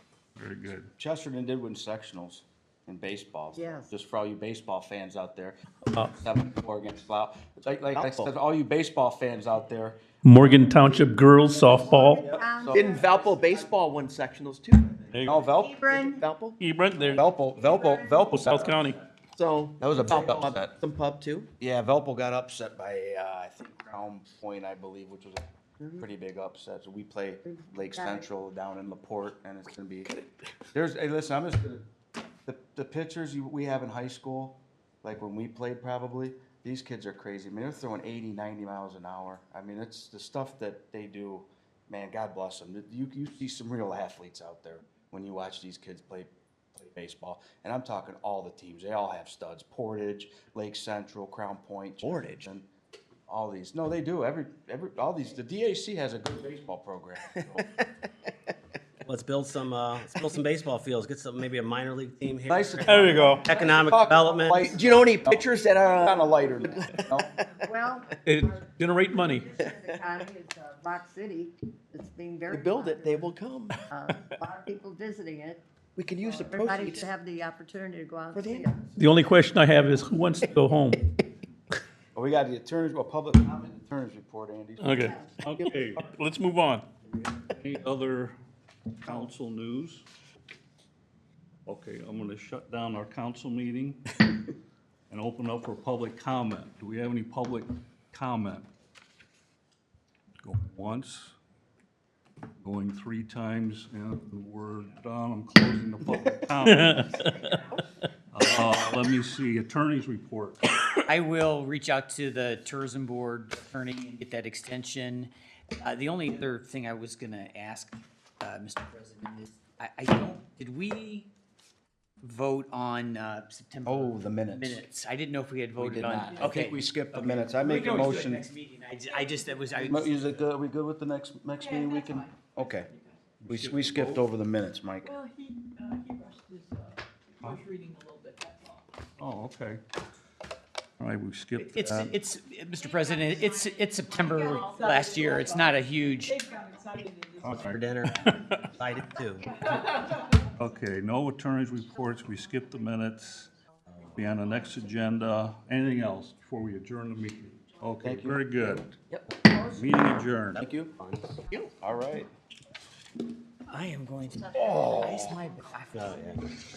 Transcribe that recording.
Very good. Chesterton did win sectionals in baseball. Yes. Just for all you baseball fans out there. Seven, four against Blau. Like, like I said, all you baseball fans out there, Morgan Township girls softball. Um, Didn't Valpo baseball win sectionals too? no, Vel, Hebron, Valpo? Hebron, E. there, Velpo, Velpo, Velpo. South County. So. That was a big Valpo had upset. Some pub too. Yeah, Velpo got upset by, uh, I think Crown Point, I believe, which was a pretty big upset. So we play Lake Got it. Central down in LaPorte and it's gonna be, there's, hey, listen, I'm just gonna, the, the pitchers you, we have in high school, like when we played probably, these kids are crazy. I mean, they're throwing 80, 90 miles an hour. I mean, it's the stuff that they do, man, God bless them. You, you see some real athletes out there when you watch these kids play, play baseball. And I'm talking all the teams. They all have studs. Portage, Lake Central, Crown Point. Portage. And all these. No, they do. Every, every, all these. The DAC has a good baseball program. So, Let's build some, uh, let's build some baseball fields, get some, maybe a minor league team here. Nice. There you go. Economic Talk about development. light- Do you know any pitchers that uh, On a are, lighter note, you know? well, It generate money. the county is uh, Rock City. It's being very. they build it, they popular. will come. Uh, A lot of people visiting it. We can use the Everybody proceeds. should have the opportunity to go out For and the see it. animals. The only question I have is who wants to go home? Well, we got the attorneys, well, public comment, attorneys report, Andy. Okay. Okay, Let's move on. any other council news? Okay, I'm gonna shut down our council meeting and open up for public comment. Do we have any public comment? Going once, going three times, and we're done, I'm closing the public comment. Uh, let me see, attorney's report. I will reach out to the tourism board attorney and get that extension. Uh, the only other thing I was gonna ask, uh, Mr. President is, I, I don't, did we vote on, uh, September? Oh, the minutes. Minutes. I didn't know if we had We voted did on. not. Okay. I think we skipped the Okay. minutes. I We make a can always do it motion. Next meeting. I, ju- I just, that was, I. Mo- Is it good, are we good with the next, next meeting we can? Okay. We, s- we skipped over the minutes, Mike. Well, he, uh, he rushed his, uh, first reading a little bit, that's all. Oh, okay. All right, we skipped It's, that. it's, Mr. President, it's, it's September last year. It's not a huge. They've got excited in this. All right. For dinner, excited too. Okay, no attorney's reports, we skipped the minutes, be on the next agenda. Anything else before we adjourn the meeting? Okay, very good. Yep. Meeting adjourned. Thank you. All right. Oh, I am going to. Oh. my.